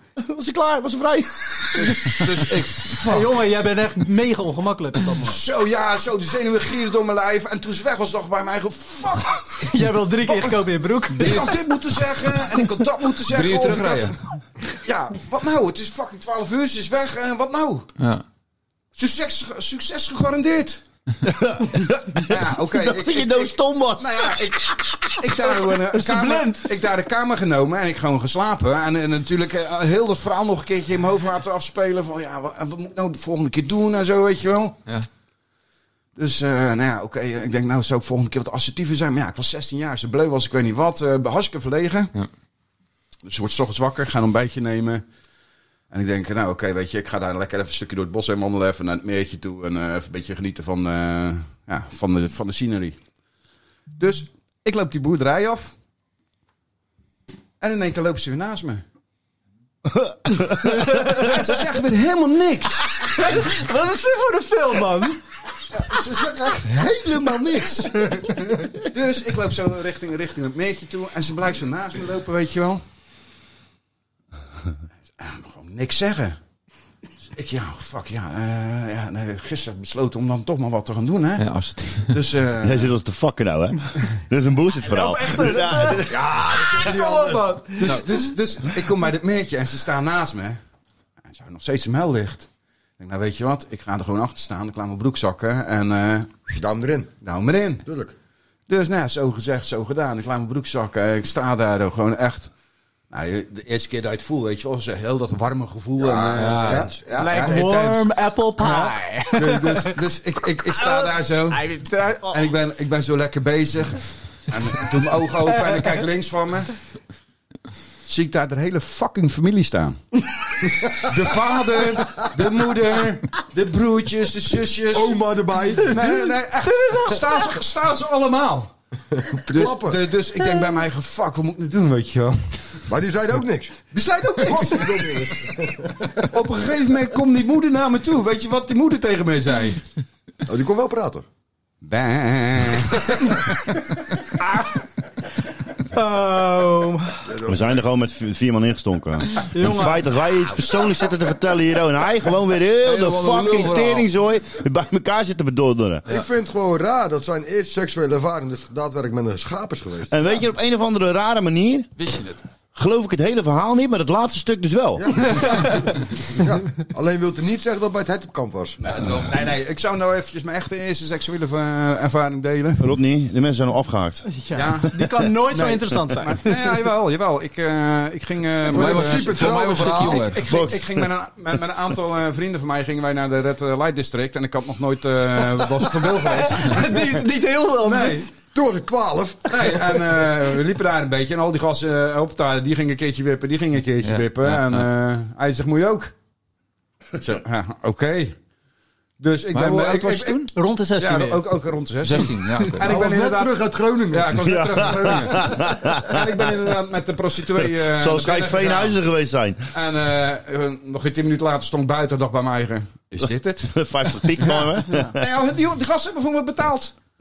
Was ze klaar? Was ze vrij? Dus ik, Hey, jongen, jij bent echt mega ongemakkelijk. op dat moment. zo ja, zo, de zenuwen gierden door mijn lijf. En toen ze weg was, dacht ik bij mij, fuck. Jij wil drie keer gekomen in je broek. Ik had dit moeten zeggen en ik had dat moeten zeggen. Drie uur of ik had- terugrijden. Ja, wat nou? Het is fucking 12 uur, ze is weg en wat nou? Ja. Succes, succes gegarandeerd. Ja, oké. ik- Dat je ik- nou ik- stom was. Nou ja, ik, ik daar gewoon een kamer, ik daar de kamer genomen en ik gewoon geslapen. En, eh, natuurlijk eh, heel dat verhaal nog een keertje in mijn hoofd laten afspelen. Van ja, wat, wat moet ik nou de volgende keer doen en zo, weet je wel. Ja. Dus eh, nou ja, oké, eh, ik denk nou zou ik volgende keer wat assertiever zijn. Maar ja, ik was 16 jaar, ze bleu was ik weet niet wat. eh hartstikke verlegen. Ja. Dus ze wordt 's ochtends wakker, ga een ontbijtje nemen. En ik denk, nou oké, weet je, ik ga daar lekker even een stukje door het bos heen wandelen. Even naar het meertje toe en eh, even een beetje genieten van, eh, ja, van, de, van de scenery. Dus ik loop die boerderij af. En in één keer lopen ze weer naast me. en ze zeggen weer helemaal niks. Wat is dit voor een film, man? Ze zeggen echt helemaal niks. Dus ik loop zo richting, richting het meertje toe. En ze blijft zo naast me lopen, weet je wel. En gewoon niks zeggen. Dus ik, ja, fuck, ja. eh, ja nee, gisteren besloten om dan toch maar wat te gaan doen, hè. Ja, als het... Dus, eh, Jij zit ons te fucken nou, hè? Dit is een bullshit verhaal. Ja, dit- Dus, dus, dus ik kom bij dit meertje en ze staan naast me. En ze houden nog steeds een mel dicht. Ik denk, nou weet je wat, ik ga er gewoon achter staan. Ik laat mijn broek zakken en eh Duim erin, nou maar in. natuurlijk. Dus nou, ja, zo gezegd, zo gedaan. Ik laat mijn broek zakken. Ik sta daar ook gewoon echt. Nou, je- de eerste keer dat je het voelt, weet je wel, is heel dat warme gevoel. en, eh, ja. intens. ja, ja, Like intens. warm apple pie. Dus, dus, dus ik, ik, ik sta daar zo. En ik ben, ik ben zo lekker bezig. En ik doe mijn ogen open en ik kijk links van me. Zie ik daar de hele fucking familie staan. De vader, de moeder, de broertjes, de zusjes. Oma erbij. Nee, nee, nee, echt. Staan ze, staan ze allemaal. Dus, Klappen. de- dus ik denk bij mij, eigen, fuck, wat moet ik nu doen, weet je wel. Maar die zeiden ook niks. Er zijn ook niks. Op een gegeven moment komt die moeder naar me toe. Weet je wat die moeder tegen mij zei? Oh, die kon wel praten. Bah. Oh. We zijn er gewoon met vi- vier man ingestonken. En Het Jongen. feit dat wij iets persoonlijks zitten te vertellen hier ook, en hij gewoon weer heel de Helemaal een fucking lulverhaal. teringzooi bij elkaar zitten bedonderen. Ik vind het gewoon raar dat zijn eerste seksuele ervaring dus daadwerkelijk met een schaap is geweest. En weet je, op een of andere rare manier Wist je het? geloof ik het hele verhaal niet, maar het laatste stuk dus wel. Ja. Alleen wilt u niet zeggen dat het bij het Hertopkamp was. Nee, nee, ik zou nou eventjes mijn echte eerste seksuele eh, ervaring delen. Rodney, de mensen zijn al afgehaakt. Ja. Die kan nooit zo Nee. interessant zijn. Nee, ja, jawel, jawel. Ik, eh, ik ging... eh, Maar met- in was- principe voor hetzelfde mij was het verhaal. jonger. ik, ging, ik ging met een, met, met een aantal eh, vrienden van mij gingen wij naar de Red eh, Light District. En ik had nog nooit... eh was van Wil geweest. Die is niet heel anders. Nee. Toen was ik 12. Nee, en eh, we liepen daar een beetje. En al die gasten eh, op daar, die gingen een keertje wippen, die gingen een keertje Ja, wippen. ja, en eh, hij zegt, moet je ook? Ik zeg, ja, oké. Dus ik Maar ben... hoe eh, oud ik, was ik- je toen? oh, Rond de 16 Ja, weer. ook, ook rond de 16. 16, ja. oké. En ik ben inderdaad... terug uit Groningen. Ja, ik was net Ja. terug uit Groningen. en ik ben inderdaad met de prostituee... eh, Zal waarschijnlijk binnen Veenhuizen geweest zijn. gegaan. En eh, eh, nog geen 10 minuten later stond ik buiten en dacht bij mij eigen... Is dit het? 50 piek gewoon, hè? nee, joh, die, die gasten hebben voor me betaald.